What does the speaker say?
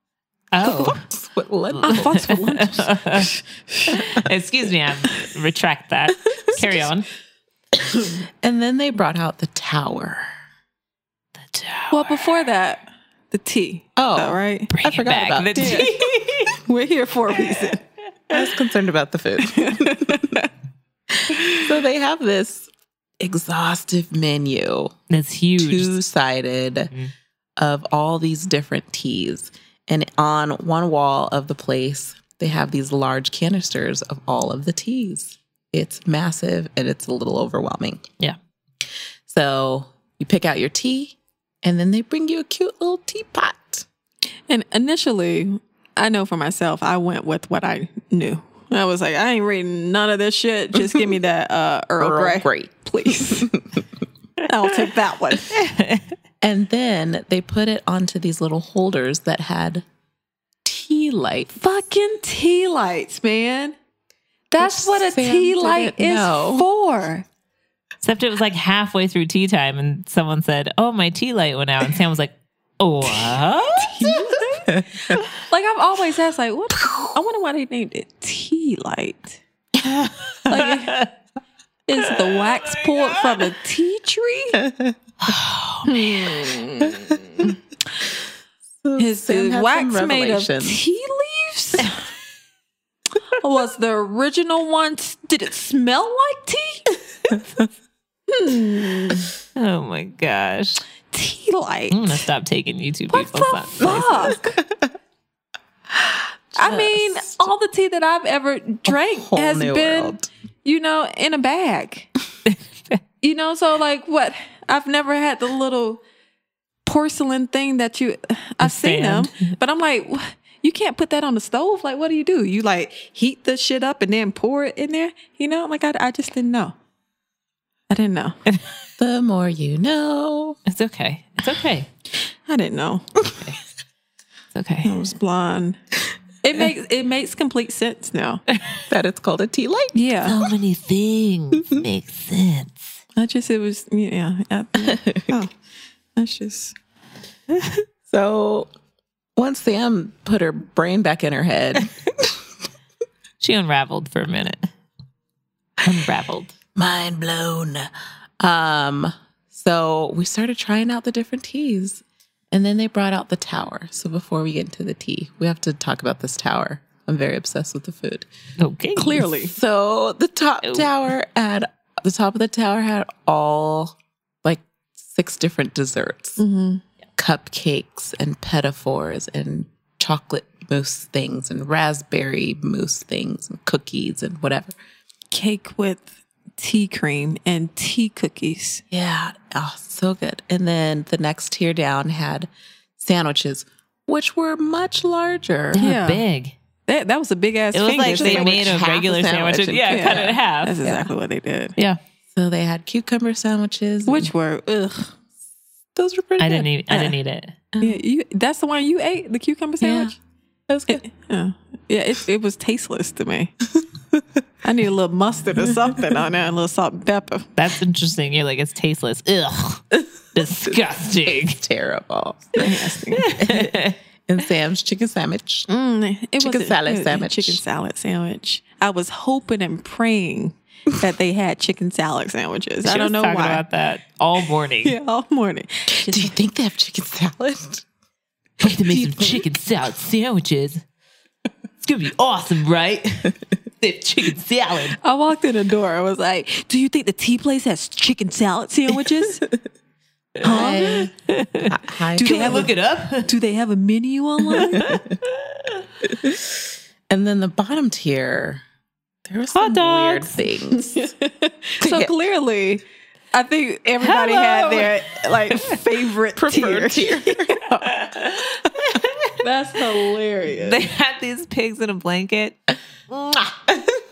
oh, What I lentil? fucks with lentils. excuse me, I retract that. Carry on. and then they brought out the tower. Well, before that, the tea. Oh, All right. Bring I it forgot back. about the that. tea. We're here for a reason. I was concerned about the food. so they have this exhaustive menu, That's huge. two sided, of all these different teas. And on one wall of the place, they have these large canisters of all of the teas. It's massive and it's a little overwhelming. Yeah. So you pick out your tea, and then they bring you a cute little teapot. And initially, I know for myself, I went with what I knew. I was like, I ain't reading none of this shit. Just give me that uh, Earl, Grey, Great. please. I'll take that one. And then they put it onto these little holders that had tea light. Fucking tea lights, man. That's Which what a Sam tea light didn't is know. for. Except it was like halfway through tea time, and someone said, "Oh, my tea light went out," and Sam was like, "What?" Like I've always asked, like, what? I wonder why they named it tea light. like, is the Oh wax pulled from a tea tree? Is Hmm. Sam the had wax some made of revelations. tea leaves? Was the original one? Did it smell like tea? oh my gosh! Tea light. Mm, I'm gonna stop taking you two What people. the fuck? I mean, Just all the tea that I've ever drank whole has new been, world. you know, in a bag. you know, so like what? I've never had the little porcelain thing that you. I've seen them, but I'm like, "Wha- you can't put that on the stove. Like, what do you do? You like heat the shit up and then pour it in there? You know, like I, I just didn't know. I didn't know. The more you know. It's okay. It's okay. I didn't know. It's okay. I was blonde. It makes it makes complete sense now. That it's called a tea light. Yeah, So many things make sense. I just it was yeah. I, oh, that's just So once Sam put her brain back in her head, She unraveled for a minute. Unraveled. mind blown. Um, So we started trying out the different teas. And then they brought out the tower. So before we get into the tea, we have to talk about this tower. I'm very obsessed with the food. Okay. Clearly. So the top Ew. tower had the top of the tower had all like six different desserts. Mm-hmm. Cupcakes and pedophores and chocolate mousse things and raspberry mousse things and cookies and whatever. Cake with tea cream and tea cookies. Yeah. Oh, so good. And then the next tier down had sandwiches, which were much larger. They were Yeah. Big. That that was a big ass. It was finger like they sandwich. made a half a regular sandwich sandwich. and- yeah, cut Yeah. it in half. That's exactly what they did. Mm. yeah. So they had cucumber sandwiches. Which were ugh. those were pretty I didn't good. eat. I didn't eat it. Yeah, you, that's the one you ate, the cucumber sandwich. That was good. Yeah, yeah, it, it was tasteless to me. I need a little mustard or something on there, and a little salt and pepper. That's interesting. You're like it's tasteless. Ugh. Disgusting. Terrible. Nasty. and Sam's chicken sandwich. Mm, it Chicken was a- salad it was a sandwich. Chicken salad sandwich. I was hoping and praying that they had chicken salad sandwiches. I She don't was know talking why. about that all morning. Yeah, all morning. Do you think they have chicken salad? We have to make some chicken salad sandwiches. It's gonna be awesome, right? they have chicken salad. I walked in the door. I was like, "Do you think the tea place has chicken salad sandwiches? huh? Hi. Hi. Do they Can have we look a, it up? Do they have a menu online? and then the bottom tier, there were Hot some weird dogs. things. so clearly, I think everybody had their like favorite Preferred tier. That's hilarious. They had these pigs in a blanket. Mwah.